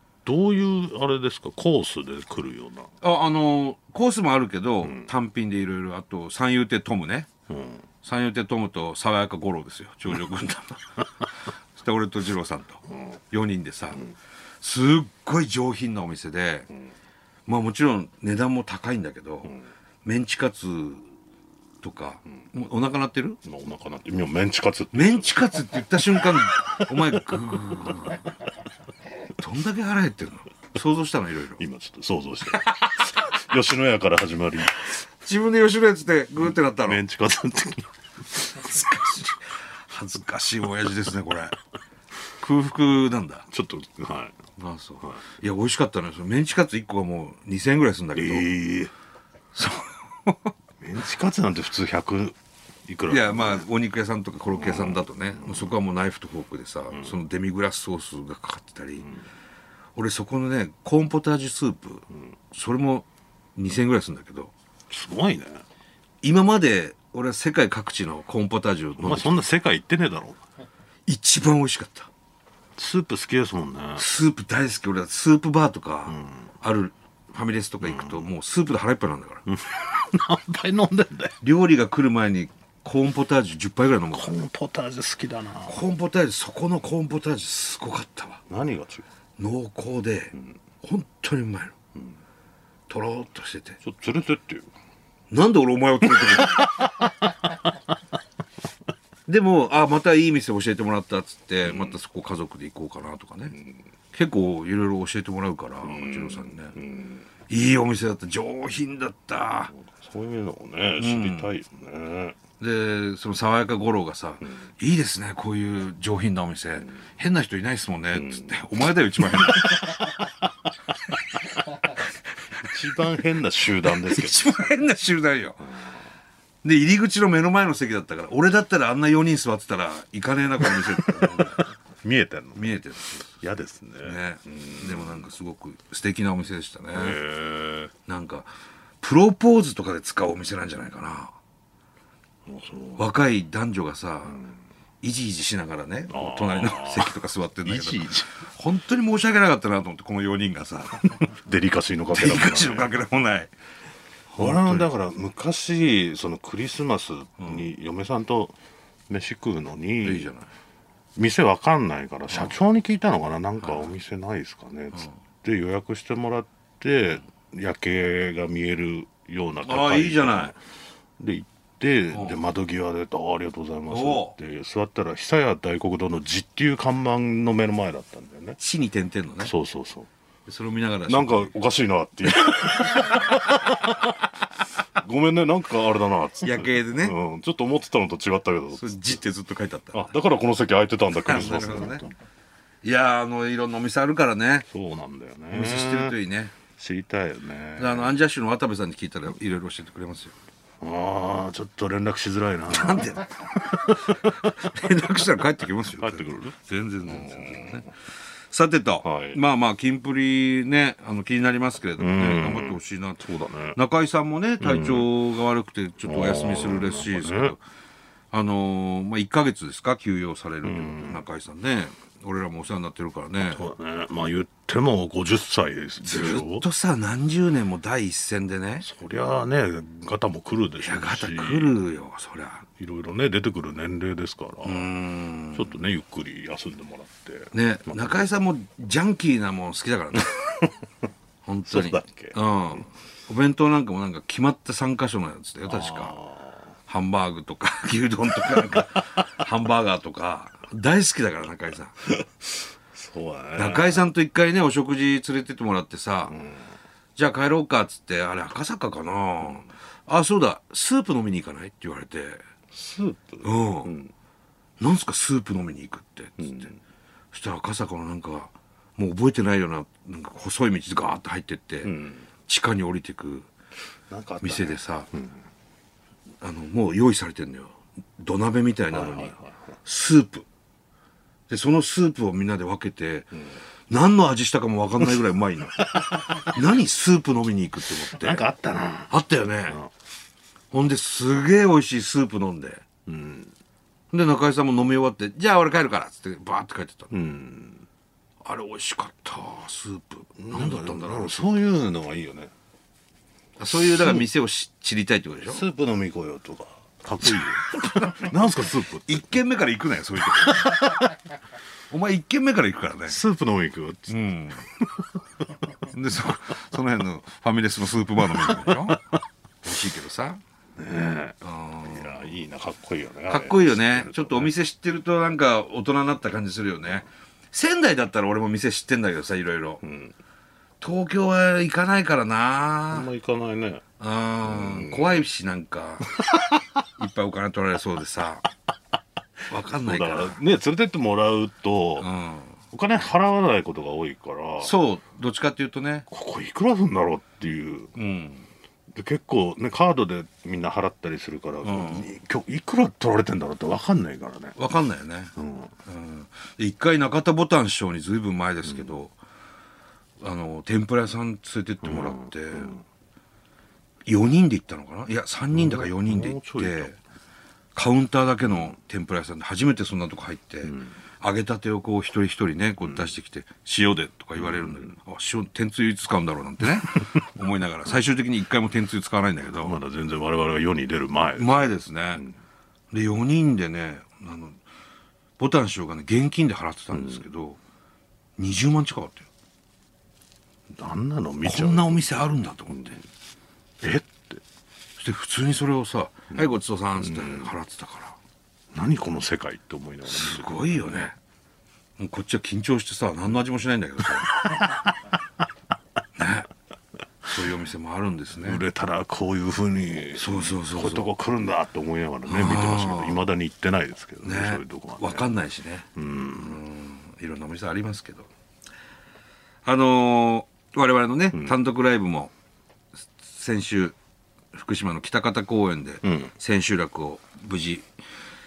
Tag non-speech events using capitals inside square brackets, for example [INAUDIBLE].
どういうあれですかコースで来るようなああのコースもあるけど、単品でいろいろあと三遊亭トムねうん三遊亭トムと爽やか五郎ですよ長女軍団のそして俺と二郎さんと4人でさ、すっごい上品なお店で、まあもちろん値段も高いんだけど、メンチカツとか、もうお腹鳴ってるまあお腹なって今メンチカツってメンチカツって言った瞬間お前グーグーグーグーどんだけ腹減ってるの想像したのいろいろ今ちょっと想像して [LAUGHS] 吉野家から始まり自分で吉野家っつってグーってなったの、メンチカツの時に恥ずかしい恥ずかしい親父ですねこれ空腹なんだちょっとはいあそう、い、や美味しかったのよそのメンチカツ1個がもう2000円ぐらいするんだけど、ええメンチカツなんて普通100いくらいやまあお肉屋さんとかコロッケ屋さんだとね、もうそこはもうナイフとフォークでさ、そのデミグラスソースがかかってたり、俺そこのねコーンポタージュスープ、それも2000円ぐらいするんだけどすごいね今まで俺は世界各地のコーンポタージュをお飲ん前できたそんな世界行ってねえだろ一番美味しかったスープ好きですもんね [LAUGHS] スープ大好き俺はスープバーとかあるファミレスとか行くと、もうスープで腹いっぱいなんだから、何杯飲んでんだよ料理が来る前にコーンポタージュ10杯ぐらい飲むからコーンポタージュ好きだなコーンポタージュそこのコーンポタージュすごかったわ何が違う濃厚で、本当にうまいの、とろーっとしててちょっと連れてってよなんで俺お前を連れてくるの [LAUGHS] でもあまたいい店教えてもらったっつって、またそこ家族で行こうかなとかね、結構いろいろ教えてもらうから八郎さんにね、いいお店だった上品だった、そういうのをね知りたいよね、でその爽やか五郎がさ、いいですねこういう上品なお店、変な人いないですもんね」っつって「お前だよ一番変な一番変な集団ですけど一番変な集団よ」で入り口の目の前の席だったから俺だったらあんな4人座ってたら行かねえなこの店って [LAUGHS] 見えてんの見えてる嫌ですねね、でもなんかすごく素敵なお店でしたね、へえなんかプロポーズとかで使うお店なんじゃないかなそう若い男女がさ、いじいじしながらねあー隣の席とか座ってんだけどいじいじ本当に申し訳なかったなと思ってこの4人がさデリカシーのか手けらもないかしのかけらもない俺はだから昔そのクリスマスに嫁さんと飯食うのに、いいじゃない店わかんないから社長に聞いたのかな、なんかお店ないですかね、つって予約してもらって夜景が見えるようなああいいじゃないいで行ってで窓際で「あありがとうございます」おうって座ったら久屋大黒堂の「字」っていう看板の目の前だったんだよね死に点々のねそうそうそうそれを見ながらなんかおかしいなっていう [LAUGHS] ごめんねなんかあれだなっつって夜景でねうん、ちょっと思ってたのと違ったけどそれ字ってずっと書いてあったあだからこの席空いてたんだクリスマスなるほどねと思ったいやーあのいろんなお店あるからねそうなんだよねお店知ってるといいね知りたいよね [LAUGHS] あのアンジャッシュの渡部さんに聞いたらいろいろ教えてくれますよああちょっと連絡しづらいななんで連絡したら帰ってきますよ帰ってくる全然全然ねさてと、はいまあまあキンプリねあの気になりますけれどもねうん頑張ってほしいなそうだね中井さんもね体調が悪くてちょっとお休みするらしいですけうんどあのーまあ1か月ですか休養されるということで中井さんね俺らもお世話になってるからねそうだねまあ言っても50歳ですでしずょっとさ何十年も第一線でねそりゃあねガタも来るでしょやうがして来るよそりゃいろいろね出てくる年齢ですから、うんちょっとねゆっくり休んでもらってね中井さんもジャンキーなもん好きだからね [LAUGHS] 本当にそうだっけん、お弁当なんかもなんか決まった3箇所のやつだよ確かあハンバーグとか [LAUGHS] 牛丼とかなんかハンバーガーとか大好きだから中井さんーそうだね中井さんと一回ねお食事連れてってもらってさ、じゃあ帰ろうかっつってあれ赤坂かな、あそうだスープ飲みに行かないって言われてスープうん、なんすかスープ飲みに行くってつって、そしたら赤坂のなんかもう覚えてないようななんか細い道ガーッと入ってって、地下に降りてくなんかあったね店でさ、あのもう用意されてんのよ土鍋みたいなのにスープでそのスープをみんなで分けて、何の味したかも分かんないぐらいうまい [LAUGHS] の何スープ飲みに行くって思ってなんかあったなあったよね、ほんですげえ美味しいスープ飲んで、で中居さんも飲み終わって「じゃあ俺帰るから」っつってバーって帰ってったの、あれ美味しかったスープ何だったんだろうそういうのがいいよねそういうだから店をし知りたいってことでしょスープ飲み行こうよとかかっこいいよ [LAUGHS] なんすかスープって一軒目から行くなよそういうと [LAUGHS] こお前一軒目から行くからねスープ飲み行くよってでそその辺のファミレスのスープバーのメニューでしょ美味しいけどさいやいいなかっこいいよねかっこいいよねちょっとお店知ってるとなんか大人になった感じするよね仙台だったら俺も店知ってんだけどさいろいろ、東京は行かないからあんなま行かないねうん、怖いしなん [LAUGHS] かいっぱいお金取られそうでさわかんなだいかかららね連れてってもらうと、うん、お金払わないことが多いからそうどっちかっていうとねここいくらすんだろうっていううんで結構ねカードでみんな払ったりするから、い今日いくら取られてんだろうって分かんないからねわかんないよね、うんで一回中田ボタン師匠にずいぶん前ですけど、あの天ぷら屋さん連れてってもらって、4人で行ったのかないや3人だから4人で行って、うんもうちょいだカウンターだけの天ぷら屋さんで初めてそんなとこ入って、揚げたてをこう一人一人ねこう出してきて、塩でとか言われるんだけど、あ塩天つゆ使うんだろうなんて [LAUGHS] ね思いながら最終的に一回も天つゆ使わないんだけど、まだ全然我々が世に出る前、前ですね、で4人でねあのボタン師匠がね現金で払ってたんですけど、20万近かったよあんなの見ちゃこうんなお店あるんだと思って、えってそして普通にそれをさ「はいごちそうさん」っつって払ってたから、何この世界って思いながらすごいよねもうこっちは緊張してさ何の味もしないんだけど [LAUGHS] さねそういうお店もあるんですね売れたらこういうふうにそうそうそうこういうそとうこ来るんだって思いながらね見てましたけどいまだに行ってないですけどねねそういうとこは、ね、分かんないしねうんいろんなお店ありますけどあのー我々のね、単独ライブも先週福島の北方公園でん千秋楽を無事